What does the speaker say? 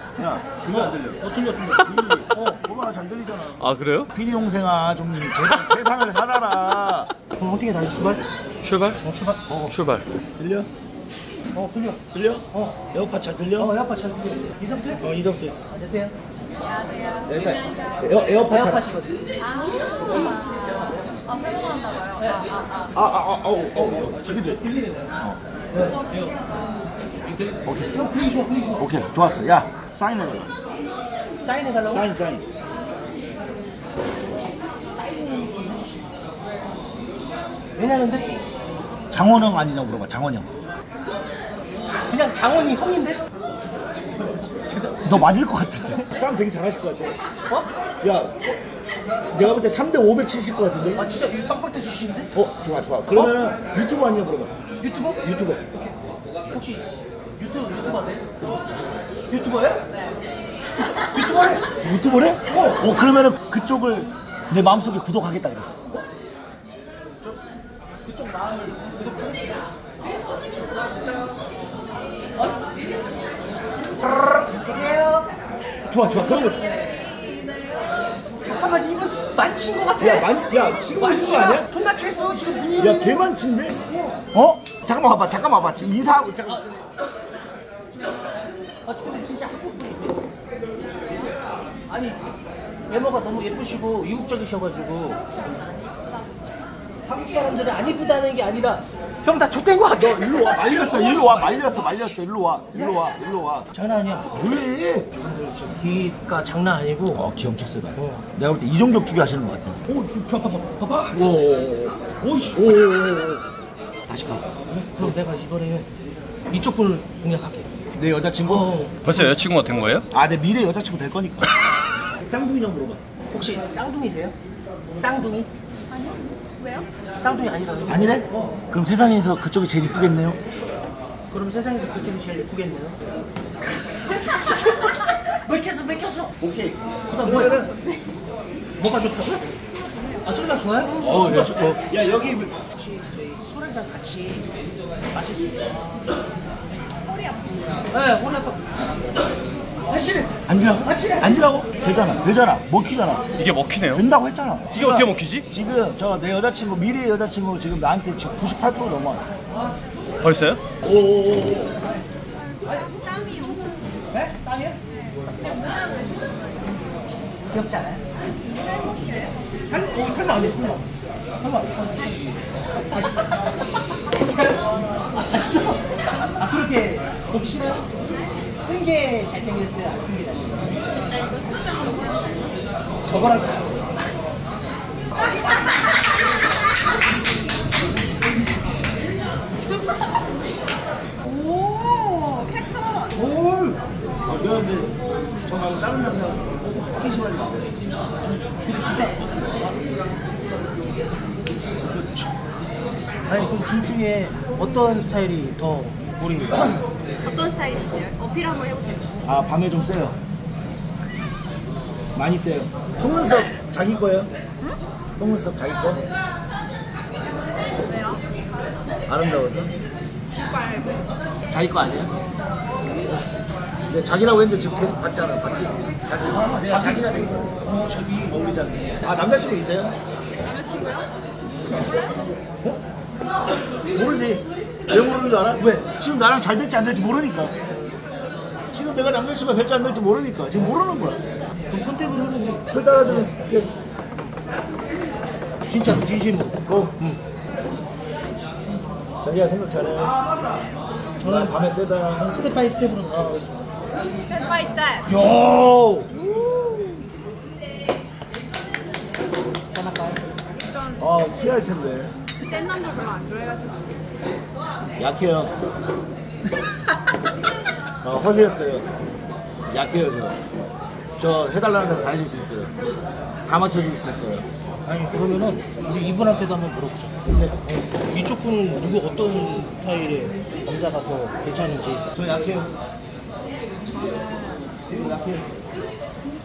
야, 들려 안 들려? 어 들려 들려 어, 뭐가 잘 들리잖아. 아 그래요? 피디 동생아, 좀 제발 세상을 살아라. 그럼 어떻게 나 출발? 출발? 어 출발 어 출발 들려? 어 들려 들려? 어 에어팟 잘 들려? 어, 에어팟 잘 들려 해? 어, 이제부터. 안녕하세요 일단 에어, 에어팟 잘. 에어팟이거든 아, 새로 나왔나 봐요. 아, 아, 아, 어, 어, 어, 저기 저. 오케이 형 분위기 좋아 분위기 좋아 오케이, 좋았어. 야, 사인해. 사인해 달라고? 사인, 사인. 왜냐는데 장원영 아니냐고 물어봐. 장원영. 그냥 장원이 형인데? 너 맞을 것 같은데? 싸움 되게 잘하실 것 같아. 어? 야, 내가 볼 때 3대 500 치실 것 같은데? 아 진짜 이 빵빵 뜨시는데? 어, 좋아, 좋아. 그러면은 유튜브 아니냐 물어봐. 유튜버? 유튜버. 혹시 유튜브 유튜버세요? 유튜버예요? 유튜버래? 유튜브래? 어. 어, 그러면은 그쪽을 내 마음속에 구독하겠다 그래. 그쪽 나을 구독하겠습니다. 좋아, 좋아. 그런 거. 잠깐만 이분 만친 것 같아. 야, 만, 야, 지금 하신 거 아니야? 존나 취했어 지금 분위기. 야, 개만친데? 어? 잠깐만 와봐, 잠깐만 와봐. 지금 인사하고, 잠깐. 아 근데 진짜 한국 분이세요. 아니 외모가 너무 예쁘시고 이국적이셔가지고 한국 사람들은 안 이쁘다는 게 아니라 형다 좆된 것 같아. 일로 와, 말렸어, 일로 와, 말렸어, 말렸어, 일로 와, 일로 와, 일로 와. 장난 아니야. 왜? 기가 장난 아니고. 어, 기 엄청 세다. 어. 내가 볼 때 이종격 주기 하시는 것 같아. 오, 지금 봐봐, 봐봐. 오, 오, 오이씨. 오. 다시 가. 그럼 내가 이번에는 이쪽 분을 공략할게. 내 여자친구? 어. 벌써 여자친구가 된 거예요? 아, 내 미래 여자친구 될 거니까. 쌍둥이 형 물어봐. 혹시 쌍둥이세요? 쌍둥이? 아니요? 왜요? 쌍둥이 아니라고? 아니래? 그럼 세상에서 그쪽이 제일 이쁘겠네요? 그럼 세상에서 그쪽이 제일 예쁘겠네요. 맥혔어, 맥혔어. 오케이. 그다음 뭐야? 뭐가 좋다고요? 아, 소리가 좋아요? 어, 야, 좋다. 야, 여기. 혹시 저희 술 한잔 같이 마실 수 있어요? 허리 아프시죠? 네, 허리 아파. 하시네. 앉으라고? 아? 되잖아, 되잖아. 먹히잖아. 이게 먹히네요? 된다고 했잖아. 이게 어떻게 먹히지? 지금 저 내 여자친구, 미래 여자친구 지금 나한테 지금 98% 넘어왔어. 벌써요? 오오오. 땀이 엄청 네? 땀이요? 귀엽지 않아요? 어, 한번 아니에요, 한번. 한번. 다시. 다시. 아, 다시. 아, 그렇게 보기 싫어요? 쓴게 잘생겼어요? 안쓴게 잘생겼어요? 저거랑 오, 캡터! 뭘? 아, 미안한데, 저 말고 다른 남자 스킨십 하지 마. 근데 진짜 아니 그럼 둘 중에 어떤 스타일이 더 우리 어떤 스타일이신데요? 어필 한번 해보세요. 아, 밤에 좀 세요. 많이 세요. 속눈썹 자기 거예요? 속눈썹 자기 거? 왜요? 아름다워서? 족발. 자기 거 아니야? 네, 자기라고 했는데 지금 계속 봤잖아. 봤지? 자기. 아, 내가 자기가 돼 있어. 어, 자기. 어, 우리 자기. 아, 남자친구 있어요? 남자친구요? 모르지. 왜 모르는 줄 알아? 왜? 지금 나랑 잘 될지 안 될지 모르니까. 지금 내가 남자친구가 될지 안 될지 모르니까. 지금 모르는 거야. 그럼 선택을 하는 둘 따라주면 이렇게. 진짜 진심으로 고. 자기야 생각 잘해. 저는 밤에 세다. 스텝 바이 스텝으로 나아가겠습니다 스텝 바이 스텝. 요어 후회할 텐데. 센 남자 별로 안 좋아해가지고. 약해요. 어, 허세였어요. 약해요, 저. 저 해달라는 데다 해줄 수 있어요. 다 맞춰줄 수 있어요. 아니 그러면은 우리 이분한테도 한번 물어보자. 근데 이쪽 분은 누구 어떤 스타일의 남자가 더 괜찮은지. 저 약해요. 저 약해요.